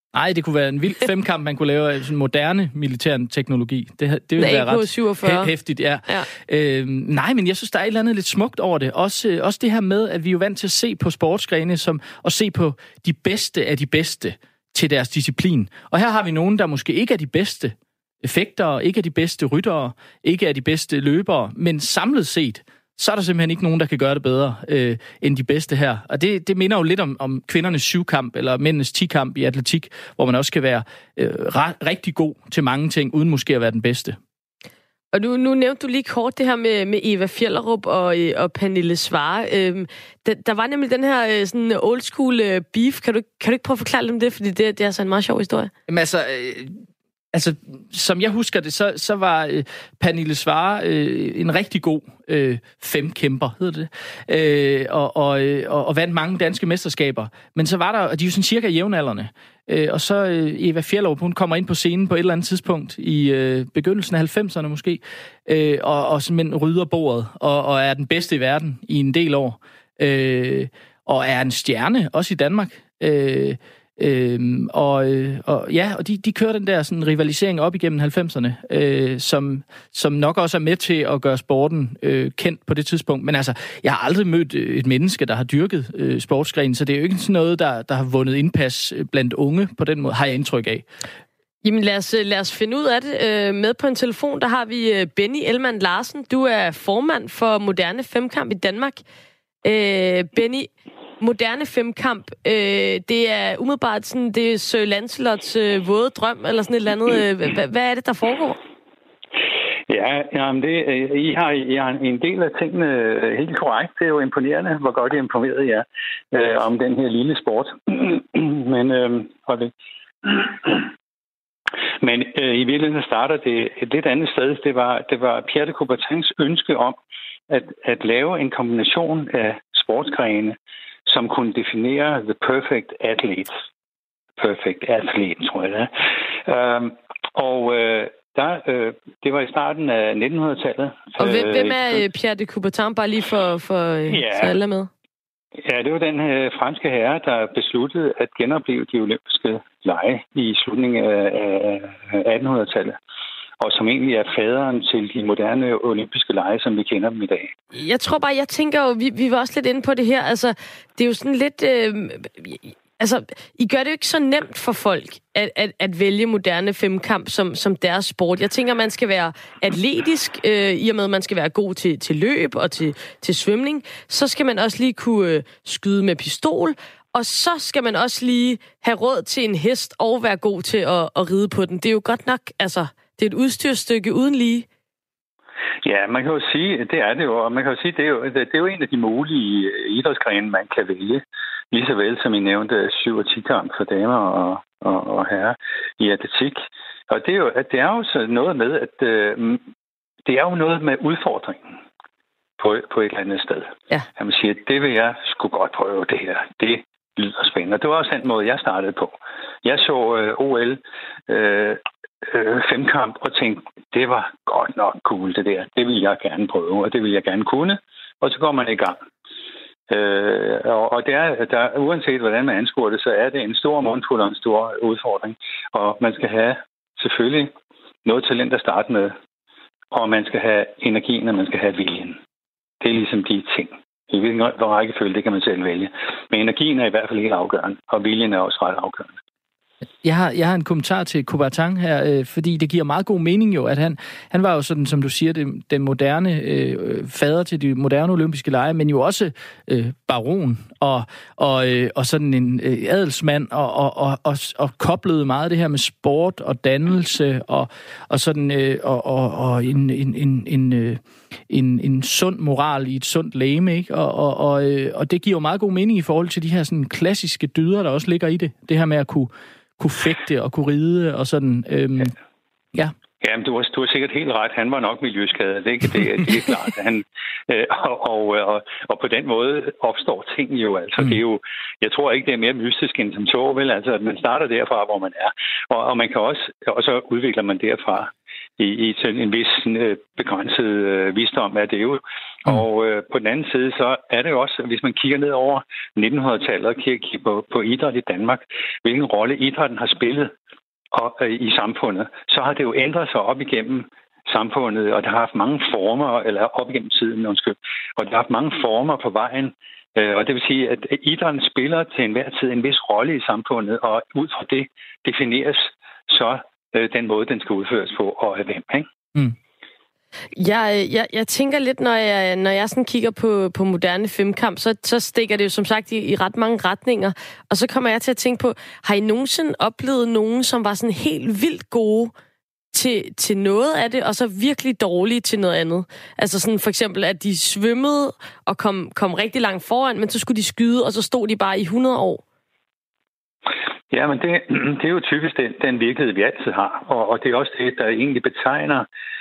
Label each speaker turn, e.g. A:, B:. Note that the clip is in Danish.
A: Nej, det kunne være en vild femkamp, man kunne lave af sådan moderne militær teknologi. Det, det ville være ret
B: 47.
A: hæftigt, ja. ja. Øhm, nej, men jeg synes, der er et eller andet lidt smukt over det. Også, også det her med, at vi er jo vant til at se på sportsgrene, som at se på de bedste af de bedste til deres disciplin. Og her har vi nogen, der måske ikke er de bedste effekter, ikke er de bedste ryttere, ikke er de bedste løbere, men samlet set, så er der simpelthen ikke nogen, der kan gøre det bedre øh, end de bedste her. Og det, det minder jo lidt om, om kvindernes syvkamp, eller mændenes tikamp i atletik, hvor man også kan være øh, rigtig god til mange ting, uden måske at være den bedste.
B: Og nu, nu nævnte du lige kort det her med, med Eva Fjellerup og, øh, og Pernille Svare. Øhm, der, der var nemlig den her øh, sådan old school øh, beef. Kan du, kan du ikke prøve at forklare dem det? Fordi det, det er altså en meget sjov historie.
A: Jamen altså, øh, altså, som jeg husker det, så, så var øh, Pernille Svare øh, en rigtig god øh, femkæmper, hedder det, øh, og, og, øh, og, og vandt mange danske mesterskaber. Men så var der, og de er jo sådan cirka jævnaldrende, øh, og så øh, Eva Fjellup, hun kommer ind på scenen på et eller andet tidspunkt i øh, begyndelsen af 90'erne måske, øh, og, og simpelthen rydder bordet, og, og er den bedste i verden i en del år, øh, og er en stjerne, også i Danmark. Øh, Øhm, og, øh, og ja, og de, de kører den der sådan, rivalisering op igennem 90'erne, øh, som, som nok også er med til at gøre sporten øh, kendt på det tidspunkt. Men altså, jeg har aldrig mødt øh, et menneske, der har dyrket øh, sportsgrenen, så det er jo ikke sådan noget, der, der har vundet indpas øh, blandt unge på den måde, har jeg indtryk af.
B: Jamen lad os, øh, lad os finde ud af det. Med på en telefon, der har vi Benny Elman Larsen. Du er formand for Moderne Femkamp i Danmark. Øh, Benny, moderne femkamp, øh, det er umiddelbart sådan, det er Sir Lancelots øh, våde drøm, eller sådan et eller andet. Øh, hvad, hvad er det, der foregår?
C: Ja, jamen det, øh, I, har, I har en del af tingene øh, helt korrekt. Det er jo imponerende, hvor godt I informeret jer øh, om den her lille sport. Men, øh, det. Men øh, i virkeligheden starter det et lidt andet sted. Det var, det var Pierre de Coubertins ønske om at, at lave en kombination af sportsgrene, som kunne definere the perfect athlete. Perfect athlete, tror jeg det er. Øhm, og øh, der, øh, det var i starten af 1900-tallet.
B: Og hvem, øh, hvem er øh, Pierre de Coubertin, bare lige for, for øh, ja, så alle med?
C: Ja, det var den øh, franske herre, der besluttede at genopleve de olympiske lege i slutningen af, af 1800-tallet og som egentlig er faderen til de moderne olympiske lege, som vi kender dem i dag.
B: Jeg tror bare, jeg tænker jo, vi, vi var også lidt inde på det her, altså, det er jo sådan lidt... Øh, altså, I gør det jo ikke så nemt for folk at, at, at vælge moderne femkamp som, som deres sport. Jeg tænker, man skal være atletisk, øh, i og med, at man skal være god til, til løb og til, til svømning. Så skal man også lige kunne øh, skyde med pistol, og så skal man også lige have råd til en hest og være god til at, at ride på den. Det er jo godt nok, altså, det er et udstyrstykke uden lige.
C: Ja, man kan jo sige, det er det jo, og man kan jo sige, det er jo, det er jo en af de mulige idrætsgrene, man kan vælge, lige så vel som I nævnte 7 og 10 kamp for damer og, og, og herrer i atletik. Og det er jo, det er jo så noget med, at øh, det er jo noget med udfordringen på, på et eller andet sted. Ja. At man siger, det vil jeg skulle godt prøve det her. Det lyder spændende. Det var også den måde, jeg startede på. Jeg så øh, OL øh, øh, femkamp og tænkte, det var godt nok cool det der. Det vil jeg gerne prøve, og det vil jeg gerne kunne. Og så går man i gang. Øh, og, og det er, der, uanset hvordan man anskuer det, så er det en stor mundfuld og en stor udfordring. Og man skal have selvfølgelig noget talent at starte med, og man skal have energien, og man skal have viljen. Det er ligesom de ting. I hvilken rækkefølge, det kan man selv vælge. Men energien er i hvert fald helt afgørende, og viljen er også ret afgørende.
A: Jeg har, jeg har en kommentar til Coubertin her, øh, fordi det giver meget god mening jo, at han, han var jo sådan, som du siger, det, den moderne øh, fader til de moderne olympiske lege, men jo også øh, baron og, og, øh, og sådan en øh, adelsmand og, og, og, og, og koblede meget det her med sport og dannelse og, og sådan øh, og, og, og en, en, en, en, øh, en, en sund moral i et sundt læme, ikke? Og, og, og, øh, og det giver jo meget god mening i forhold til de her sådan klassiske dyder, der også ligger i det. Det her med at kunne kunne fægte og kunne ride og sådan. Øhm, ja.
C: ja. Jamen, du har, du har sikkert helt ret. Han var nok miljøskadet. Det, det, det er klart. Han, øh, og, og, og, og på den måde opstår ting jo. Altså, mm. det er jo, jeg tror ikke, det er mere mystisk end som så, vel? Altså, at man starter derfra, hvor man er. Og, og man kan også, og så udvikler man derfra i, i sådan en vis øh, begrænset øh, visdom af det jo. Mm. Og øh, på den anden side, så er det jo også, hvis man kigger ned over 1900-tallet og kigger på, på idræt i Danmark, hvilken rolle idrætten har spillet og, øh, i samfundet, så har det jo ændret sig op igennem samfundet, og det har haft mange former, eller op igennem tiden, undskyld, og det har haft mange former på vejen, øh, og det vil sige, at idrætten spiller til enhver tid en vis rolle i samfundet, og ud fra det defineres så øh, den måde, den skal udføres på, og af hvem. Ikke? Mm.
B: Jeg, jeg, jeg tænker lidt, når jeg, når jeg sådan kigger på, på moderne femkamp, så, så stikker det jo som sagt i, i ret mange retninger. Og så kommer jeg til at tænke på, har I nogensinde oplevet nogen, som var sådan helt vildt gode til, til noget af det, og så virkelig dårlige til noget andet? Altså sådan for eksempel, at de svømmede og kom, kom rigtig langt foran, men så skulle de skyde, og så stod de bare i 100 år.
C: Ja, men det, det er jo typisk den, den virkelighed, vi altid har. Og, og det er også det, der egentlig betegner